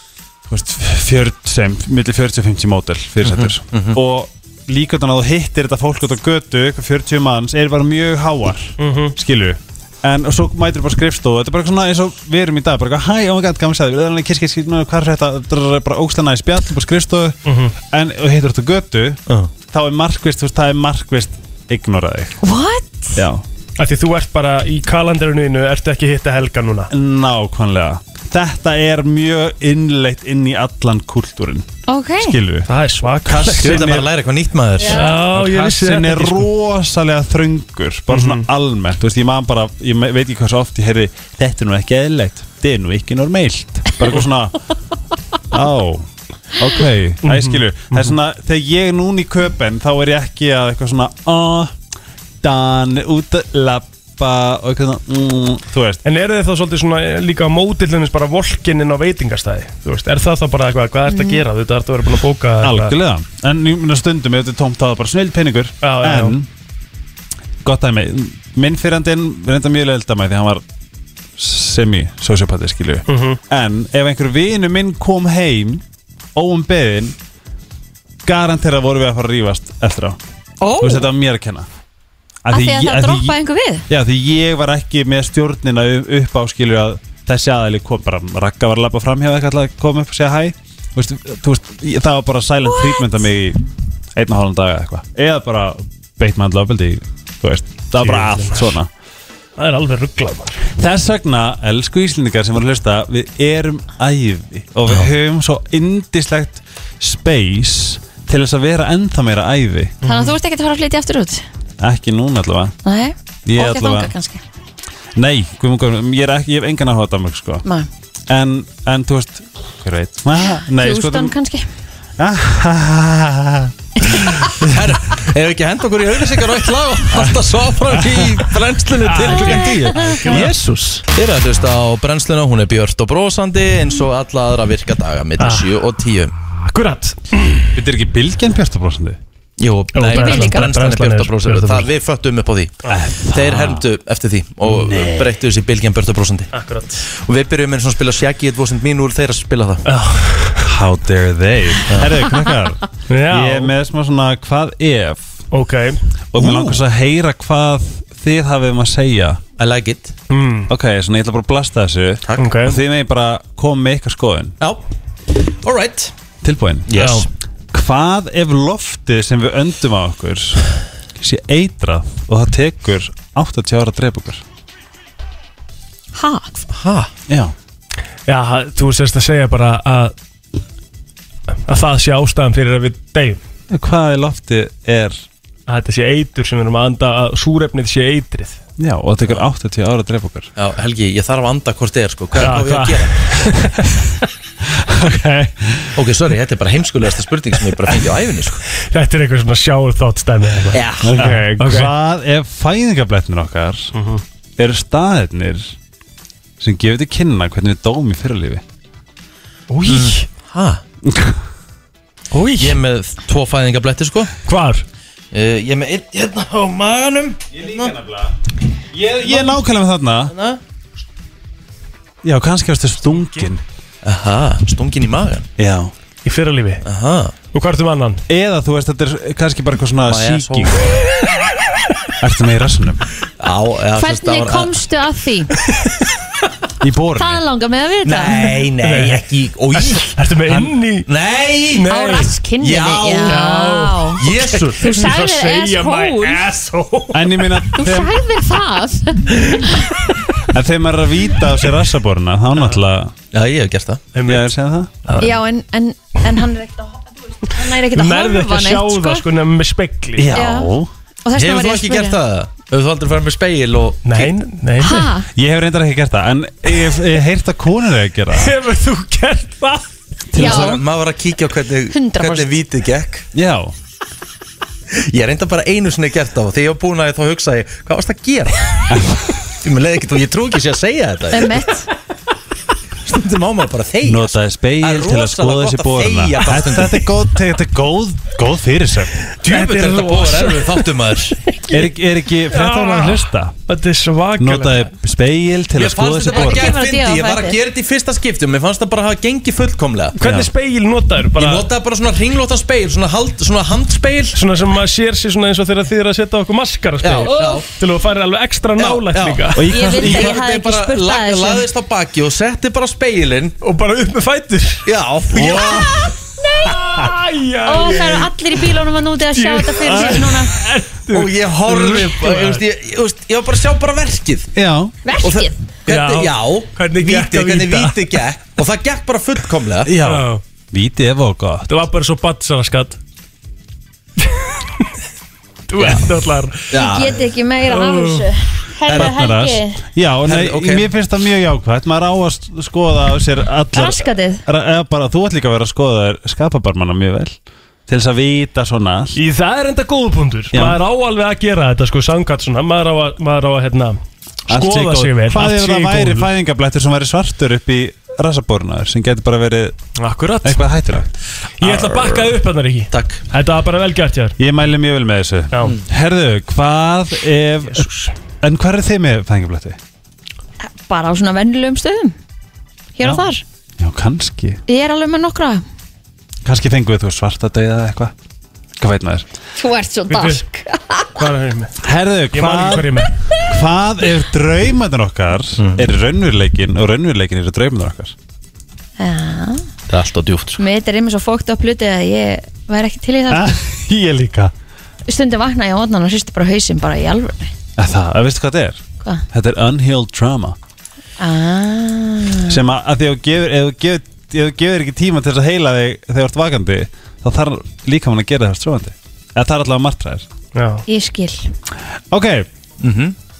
Þú veist 40 sem Millir 40 og 50 mótel Fyrirsettur Mhm, Og líka þannig að þú hittir þetta fólk út á götu eitthvað 40 manns Er bara mjög háar Mhm. Skilu En og svo mætir bara skrifstofu Þetta er bara svona eins og við erum í dag Bara eitthvað, hæ, oh my god, gaman sæði Við erum alveg kiss, kiss, kiss Hvað er þetta? Þetta er bara ógstlega næst spjall Bara skrifstofu Mhm. En og hittir þetta á götu Þá er markvist, þú veist, það er markvist Ignora þig What? Já Af því þú ert bara í kalandarinu ertu ekki að hitta helga núna Nákvæmlega Þetta er mjög innleitt inn í allan kultúrin Ok Skilu Það er svakalegt Þú veit að bara læra eitthvað nýtt maður Já, ég vissi Kassin þetta er ekki, sko. Mhm. rosalega þröngur Bara svona almennt Þú veist, ég man bara Ég me- veit ekki hvað svo oft ég heyrði Þetta er nú ekki eðlilegt Þetta er nú ekki normælt Bara eitthvað svona Á Ok Mhm. Það er skilu Það er svona Þegar ég er núna í köpen Þá er ég ekki að eitthvað svona Á Dan Út að lappa Og eitthvað svona mm, Þú veist En eru þið þá svolítið svona eh, líka á mótillinins bara volkininn á veitingastæði? Þú veist, er það þá bara eitthvað, hvað Mm. ert að gera? Þetta ert að vera búin að bóka Algjörlega, en ég meina stundum ef þetta er tómt þá er það bara snill peningur Já, já, já. En, gott dæmi Minn fyrrandinn reynda mjög leil dæmi því hann var semi-sociopati skilju Mhm. En ef einhver vinu minn kom heim óum beðin garantera voru við að fara að rífast eftir á Ó, Þú veist, þetta var mér að kenna Af Af því að ég- það af því- droppaði einhver við Já, því ég var ekki með stjórnina u- upp á skilju að þessi aðali kom bara, Ragga var að labba fram hjá eitthvað að koma upp og segja hæ Þú veist, þú veist, ég- það var bara silent treatment að mig í einn og hálfum dag eða eitthvað eða bara beitt mann lofbeldi í- þú veist, það var bara Jöfull, allt maður. svona Það er alveg rugglað maður. Þess vegna, elsku Íslendingar sem voru að hlusta við erum æði og við höfum svo indislegt space til þess að vera ennþá meira æði Þannig að þú ert ekki að fara að flytja aftur út ekki núna allavega Nei Ég Og ekki allavega- þangað kannski Nei, guðmur, guðmur, ég, er ekki, ég hef engan áhuga á Danmark sko Nei. en, en þú veist hver veit ah, nei, sko, Hjústan kannski Herra, ef ekki henda okkur í auðlýsingar og eitt lag og alltaf svo áfram í brennslunni til klukkan 10 Jésús Þið er að hlusta á brennsluna, hún er björt og brósandi eins og alla aðra virka daga millir 7 og 10 Akkurat Þetta er ekki bylgjan bjartabrósandi Jú, brennslan- nei, brennslan, brennslan er brennslan björt er og Ah. brósandi Björt og Það við föttum upp á því Þeir hermdu eftir því og breyttu þessi bylgjan björt og brósandi Akkurat Og við byrjum með svona að spila Shaggy 1.000 mín úr þeirra að spila það How dare they Herðu, knakkar Já, Ég er með smá svona hvað ef ok Og mér langar svo að heyra hvað þið hafið um að segja I like it mm, Ok, svona ég ætla bara að blasta þessu Takk Ok Og þið megin bara koma með ykkar skoðun Já, alright Tilbúin Yes Hvað ef loftið sem við öndum á okkur sé eitrað og það tekur 80 ára að drepa okkur Ha? Ha? Já Já, þú sérst að segja bara að að það sé ástæðan fyrir að við deyjum Hvað ef loftið er að þetta sé eitur sem við erum að anda að súrefnið sé eitrið Já, og það tekur 80 ára að drepa okkur Já, Helgi, ég þarf að anda hvort þið er sko Hvað Já, Ah, er hvað hvað? við að gera? Ok Ok, sorry, þetta er bara heimskulegasta spurning sem ég bara fengi á æfinni sko. Þetta er eitthvað svona sjáur þátt stæmi Já Ok, ok Hvað ef fæðingabletnir okkar eru staðirnir sem gefur til kynna hvernig við dóm í fyrirlífi Új, Hæ? új Mm. Ég er með tvo fæðingabletti sko uh, Hvar? Ég er með einn hérna á maganum Hérna. Ég er nákvæmlega með þarna Já, kannski varstu stungin Aha, stungin í magan Já Í fyrralífi Aha Og hvað ertu með annan? Eða þú veist, þetta er kannski bara eitthvað svona My asshole. síking Ertu með í rassunum? Á, já, þú veist, það Hvernig var- komstu að því? Í borunni? Það langar mig að vita Nei, nei, ekki Ói Ertu með inn í Nei Á raskinninni Já. já. Jésús Þú sagðir asshole asshole En ég meina, Þú þegar, sagðir það en þegar maður er að víta á sér rassaboruna þá náttúrulega, Já, ég hef gert það ég er að segja það Já, en, en, en hann er ekkert að þú veist, Hann er ekkert að Nærði ekki horfa að sjá neitt það sko nefnum með spegli Já. Og þess vegna Hefur var ég þú að ekki spyrja. gert það? Hefur þú aldrei farið með speil og Nei, nei, nei Ha? Ég hef reyndar ekki gert það, en ég hef heyrt að konur er að gera það Hefur þú gert það? Til Já. þess að maður var að kíkja á hvernig 100%. Hvernig vítið gekk Já, Ég reynda bara einu sinni gert það og Þegar ég var búin að því þá hugsaði ég, Hvað varst að gera? Ég mér leið ekkert og ég trú ekki sé að segja þetta Emmett Stundum á maður bara sko. þeir notaði speil til að skoða þessi boruna Þetta þetta er góð, þetta er góð, góð fyrir sem Djúpið er þetta bóður erfið þáttum maður Er ekki, er ekki fréttána að hlusta? Þetta er svakalegt Notaði speil til að Ég skoða fannst þessi þetta bara boruna gett Kemur að fyndi því á Ég var að fæti. gera þetta í fyrsta skiptum Mér fannst það bara að hafa gengið fullkomlega Hvernig spegil notaður? Bara Ég notaði bara svona ringlótan speil Svona, hald, svona handspeil svona sem maður sér sér svona eins og þegar þið er að setja okkur maskara spegil Já, já. Til að fara alveg ekstra Já, nálægt já. líka Og ég Ég kannast vildi í ekki, ég hafði Ég ekki bara spurt um- að þessu lag- lagðist á baki og setti bara speilin Og bara upp með fætur Já, já. Æja Ó, það eru allir í bílunum að núti að sjá þetta fyrir sér núna og ég horfi bara, ég, veist, ég, ég, veist, ég var bara að sjá bara verkið Já, Og það- Verkið Hvernig, Já. já, Hvernig gekk víti, að hvernig víta? víti gekk Og það gekk bara fullkomlega já Vítið er og gott Það var bara svo batsaraskatt Þú ert allar Ég get ekki meira af þessu Herra Barnaras. Helgi Já, nei, Herri, ok. mér finnst það mjög jákvæmt Maður á að skoða á sér allar Raskatið Ra- eða bara, Þú ætti líka að vera að skoða þér skapabarmanna mjög vel Til þess að vita svona allt Í það er enda góða punktur Já. Maður á alveg að gera þetta sko samkvæmt svona Maður á að, maður á að hérna Allt sé Skoða góð. sig vel Hvað allt ef sé í það væri góðu. fæðingablættur sem væri svartur upp í rassabornaður sem getur bara verið Akkurat eitthvað hættilegt Ég ætla að bakka þig upp hann ekki Takk Þetta var bara vel gert hjá þér Ég mæli mjög vel með þessu Já Herðu, hvað ef En hvað er þið með fæðingablætti? Bara á svona vennilegum stöðum Hér og Já. þar Já, kannski Ég er alveg með nokkra Kannski fengum við þú svarta döiða eða eitthvað Hvað veit maður? Þú ert svo dark Hvað er það með? Herðu, Ég man ekki hvað, hverju með hvað ef draumarnir okkar Mm. er raunveruleikin og raunveruleikin eru draumarnir okkar? Já. Það er alltaf sko. djúft Mér þetta er einmitt svo fókt upp hluti að ég væri ekki til í það Ah, Ég líka Stundum vakna ég á odnan og hristi bara hausinn bara í alvörni Að Það, að veistu hvað þetta er? Hvað? Þetta er unhealed trauma Ah. sem að, að því að þú gefur, ef þú gefur, ef þú gefur ekki tíma til þess að heila þig þegar þú ert vakandi þá þarf líka að gera það stróðandi eða það er allavega martræðir Já Ég skil Ok Mhm.